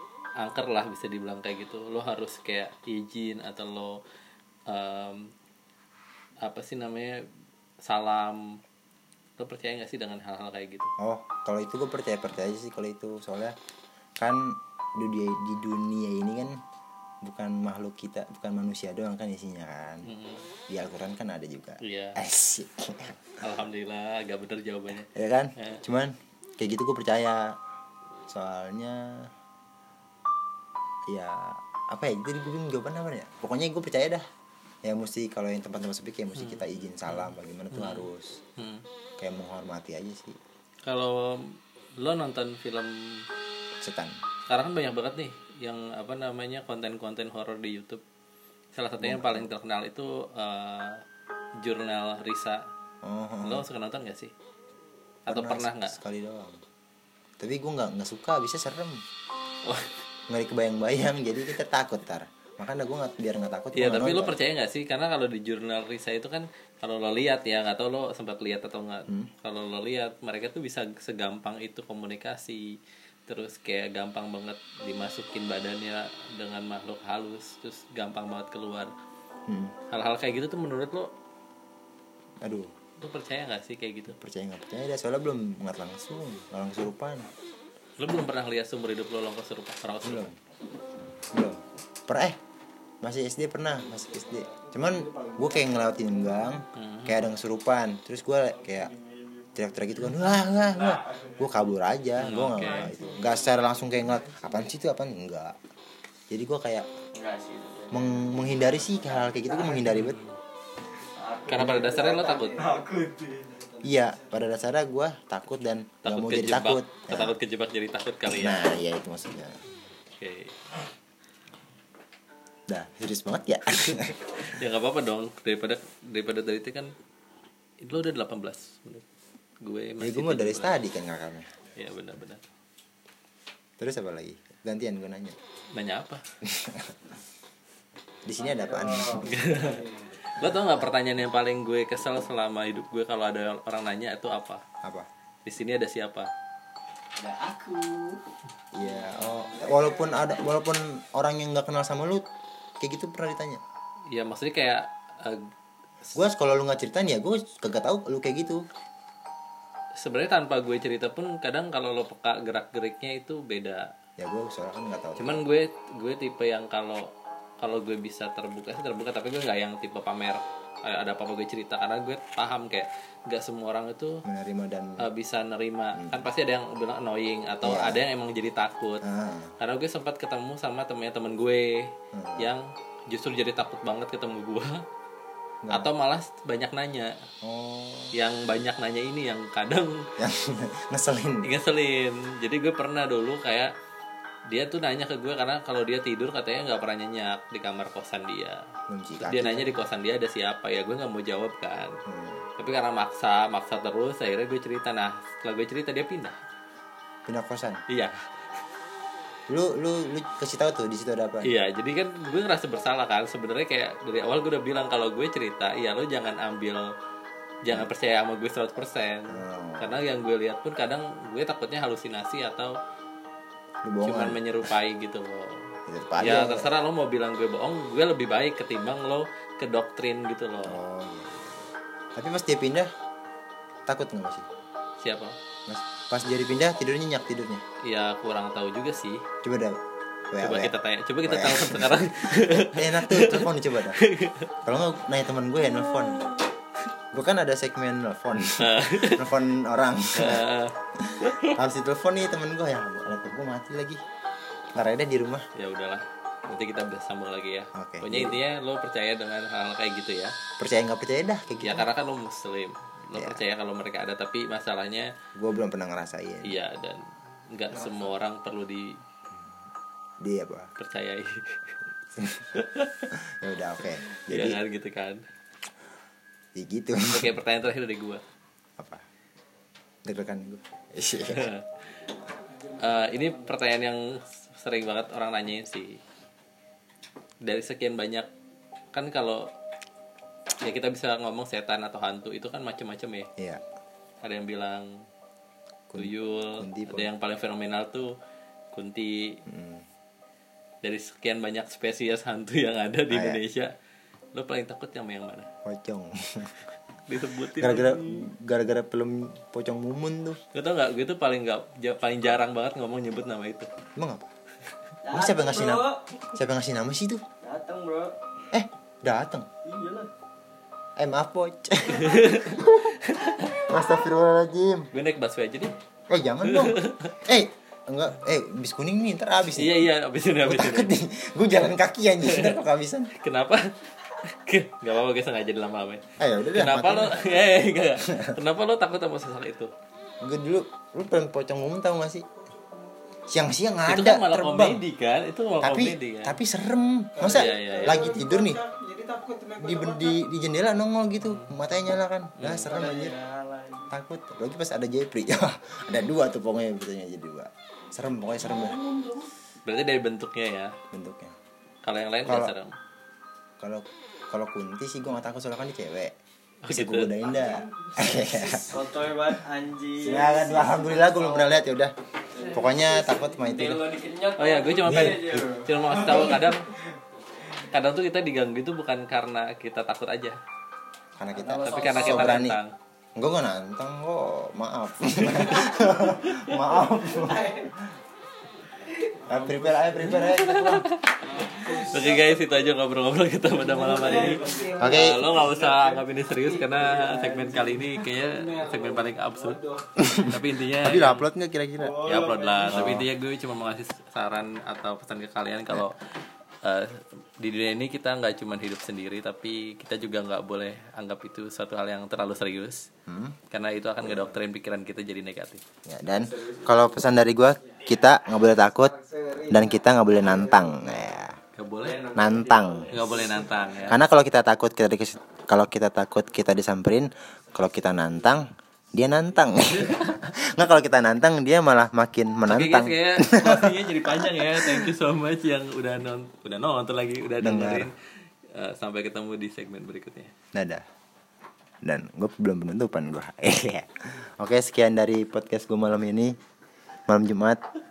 angker lah bisa dibilang kayak gitu lo harus kayak izin atau lo em, apa sih namanya salam lo percaya nggak sih dengan hal-hal kayak gitu Oh, kalau itu gue percaya percaya aja sih kalau itu soalnya kan di dunia, di dunia ini kan bukan makhluk kita, bukan manusia doang kan isinya kan. Mm, Di Al-Qur'an kan ada juga. iya Asik. alhamdulillah agak bener jawabannya ya kan? Cuman kayak gitu gue percaya. Soalnya ya apa ya jadi gue bingung jawaban apa ya pokoknya gue percaya dah ya mesti kalau yang tempat-tempat sepi kayak mesti kita izin salam bagaimana tuh harus Hmm. kayak menghormati aja sih kalau lo nonton film setan sekarang kan banyak banget nih yang apa namanya konten-konten horor di YouTube salah satunya yang paling terkenal itu eh, jurnal Risa oh, oh. lo suka nonton gak sih atau pernah nggak sekali doang tapi gue nggak nggak suka bisa serem Wah, nggak kebayang-bayang jadi kita takut tar makanya gue nggak biar nggak takut gua Iya nggak tapi lo nonton. percaya nggak sih karena kalau di jurnal Risa itu kan kalau lo lihat ya nggak tahu lo sempat lihat atau nggak kalau lo lihat mereka tuh bisa segampang itu komunikasi terus kayak gampang banget dimasukin badannya dengan makhluk halus terus gampang banget keluar Hmm. hal-hal kayak gitu tuh menurut lo aduh Lu percaya gak sih kayak gitu? percaya nggak percaya dah soalnya belum nggak langsung nggak langsung rupan Lu belum pernah lihat sumber hidup lu orang kesurupan orang kesurupan? belum belum pernah eh masih SD pernah masih SD cuman gue kayak ngelewatin gang Hmm. kayak ada yang kesurupan terus gue kayak teriak-teriak gitu kan wah wah wah gue kabur aja gue nggak oke. nggak itu nggak secara langsung kayak ngeliat apaan sih itu apaan enggak jadi gue kayak enggak sih itu. meng- menghindari sih hal kayak gitu gue menghindari banget Karena pada dasarnya lo takut takut iya pada dasarnya gue takut dan nggak Takut mau jadi kejebak takut Ya. Takut kejebak jadi takut kali ya nah iya itu maksudnya Oke dah serius banget ya Ya gak apa-apa dong Daripada daripada dari itu kan Lu udah 18 menit Gue jadi masih gue Iya, mau dari 17. tadi kan kakaknya Iya benar-benar terus apa lagi gantian gue nanya Nanya apa? di sini ada apaan Oh. Lo tau gak pertanyaan yang paling gue kesel selama hidup gue kalau ada orang nanya itu apa? apa Di sini ada siapa? ada aku iya oh walaupun ada walaupun orang yang nggak kenal sama lu kayak gitu pernah ditanya Ya maksudnya kayak eh, gue kalau lu nggak ceritain ya gue kagak tahu lu kayak gitu sebenarnya tanpa gue cerita pun kadang kalau lo peka gerak geriknya itu beda ya gue soalnya kan nggak tahu cuman gue gue tipe yang kalau kalau gue bisa terbuka sih terbuka tapi gue nggak yang tipe pamer eh, ada apa apa gue cerita karena gue paham kayak nggak semua orang itu menerima dan eh, bisa nerima kan pasti ada yang bilang annoying atau ada yang emang jadi takut ah karena gue sempat ketemu sama temennya temen gue yang justru jadi takut banget ketemu gue atau malah banyak nanya oh yang banyak nanya ini yang kadang yang ngeselin ngeselin jadi gue pernah dulu kayak dia tuh nanya ke gue karena kalau dia tidur katanya nggak pernah nyenyak di kamar kosan dia kunci Terus kaki dia nanya di kosan dia ada siapa ya gue nggak mau jawab kan Hmm. tapi karena maksa maksa terus akhirnya gue cerita nah setelah gue cerita dia pindah pindah kosan iya lu lu lu kasih tahu tuh di situ ada apa Iya, jadi kan gue ngerasa bersalah kan. Sebenarnya kayak dari awal gue udah bilang kalau gue cerita, iya lo jangan ambil jangan percaya sama gue 100%. Karena yang gue lihat pun kadang gue takutnya halusinasi atau cuman lu bohongan menyerupai gitu loh. Itu parah. Ya terserah lo mau bilang gue bohong, gue lebih baik ketimbang lo ke doktrin gitu loh. Oh, iya. tapi pas dia pindah takut nggak masih Siapa? mas pas dia pindah tidurnya nyenyak tidurnya Ya kurang tahu juga sih. coba dah Wa- Coba wa- kita tanya, coba kita Weh. tahu sekarang. Eh, enak tuh telepon coba dah kalau nggak nanya teman gue ya nelfon gue kan ada segmen nelfon nelfon orang Eh, habis ditelepon nih temen gue ya laptop gue mati lagi ntar ada di rumah ya udahlah. Nanti kita bisa sambung lagi ya. Oke. Pokoknya intinya lo percaya dengan hal-hal kayak gitu ya. percaya nggak percaya dah kayak gitu Ya karena kan lo muslim Lo Ya. percaya kalau mereka ada Tapi masalahnya gue belum pernah ngerasain Iya dan nggak semua orang perlu dia apa dipercayai ya udah oke Ya jadi kan gitu kan ya gitu Oke pertanyaan terakhir dari gue apa deg-degan gue Iya. Eh, Ini pertanyaan yang sering banget orang nanyain sih Dari sekian banyak Kan kalau Ya kita bisa ngomong setan atau hantu Itu kan macem-macem ya iya Ada yang bilang Kun- tuyul kunti, Ada pokoknya. yang paling fenomenal tuh Kunti hmm. dari sekian banyak spesies hantu yang ada di Ah, ya. Indonesia lo paling takut sama yang mana pocong disebutin gara-gara gara-gara film pocong mumun tuh gue tau nggak gue tuh paling nggak ja- paling jarang banget ngomong nyebut nama itu emang apa Emang siapa yang ngasih Bro. nama siapa yang ngasih nama sih tuh Datang bro. eh datang Iyalah. eh maaf poc Astagfirullahaladzim gue naik busway aja deh Eh jangan dong. eh enggak. Eh bis kuning nih ntar habis. iya iya abis ini abis Takut ini nih. Gue jalan kaki anjir ntar kok kehabisan. kenapa nggak apa-apa gue sengaja dalam lama Eh ya udah deh. kenapa lo eh enggak, enggak. kenapa lo takut sama sosok itu Gue dulu lu pernah pocong mumun tau gak sih? Siang-siang itu ada kan malah terbang. komedi kan itu malah Tapi komedi kan tapi serem. Masa Iya, iya, iya. lagi tidur nih Jadi takut sama di, di di jendela nongol gitu matanya nyala kan nah Iya, serem anjir Jalan. takut lagi pas ada Jepri ada dua tuh pokoknya betulnya jadi dua serem pokoknya serem lah berarti dari bentuknya ya bentuknya kalau yang lain kan Kalau- serem kalau kalau kunti sih gue gak takut soalnya kan dia cewek Oh, bisa gitu. gue godain dah Sotoy banget anjing. silakan alhamdulillah gue belum pernah lihat ya udah pokoknya takut sama itu dah. Telo dikenyot. Oh ya, gue cuma Iya, pengen cuma mau kasih tahu kadang kadang tuh kita diganggu itu bukan karena kita takut aja, karena kita tapi karena so kita berani. nantang. gue gak nantang kok maaf maaf I prepare, I prepare, I prepare. Oke guys, itu aja ngobrol-ngobrol kita pada malam hari ini. Oke. Eh, lo nggak usah anggap ini serius karena segmen kali ini kayaknya segmen paling absurd. tapi intinya Tadi udah upload nggak kira-kira? ya upload lah. Tapi intinya gue cuma mau ngasih saran atau pesan ke kalian kalau eh, di dunia ini kita nggak cuma hidup sendiri, tapi kita juga nggak boleh anggap itu suatu hal yang terlalu serius. Karena itu akan ngedoktrin pikiran kita jadi negatif. Ya, dan kalau pesan dari gue, kita nggak boleh takut dan kita nggak boleh nantang, ya. Gak boleh nantang. nggak boleh nantang ya. Karena kalau kita takut kita dikes- kalau kita takut kita disamperin, kalau kita nantang dia nantang. Nggak kalau kita nantang dia malah makin Oke guys, menantang. kayak closingnya jadi panjang ya. Thank you so much yang udah non udah nonton lagi, udah dengerin. Eh, sampai ketemu di segmen berikutnya. Dadah. Dan gue belum penutupan gue. Oke sekian dari podcast gue malam ini malam Jumat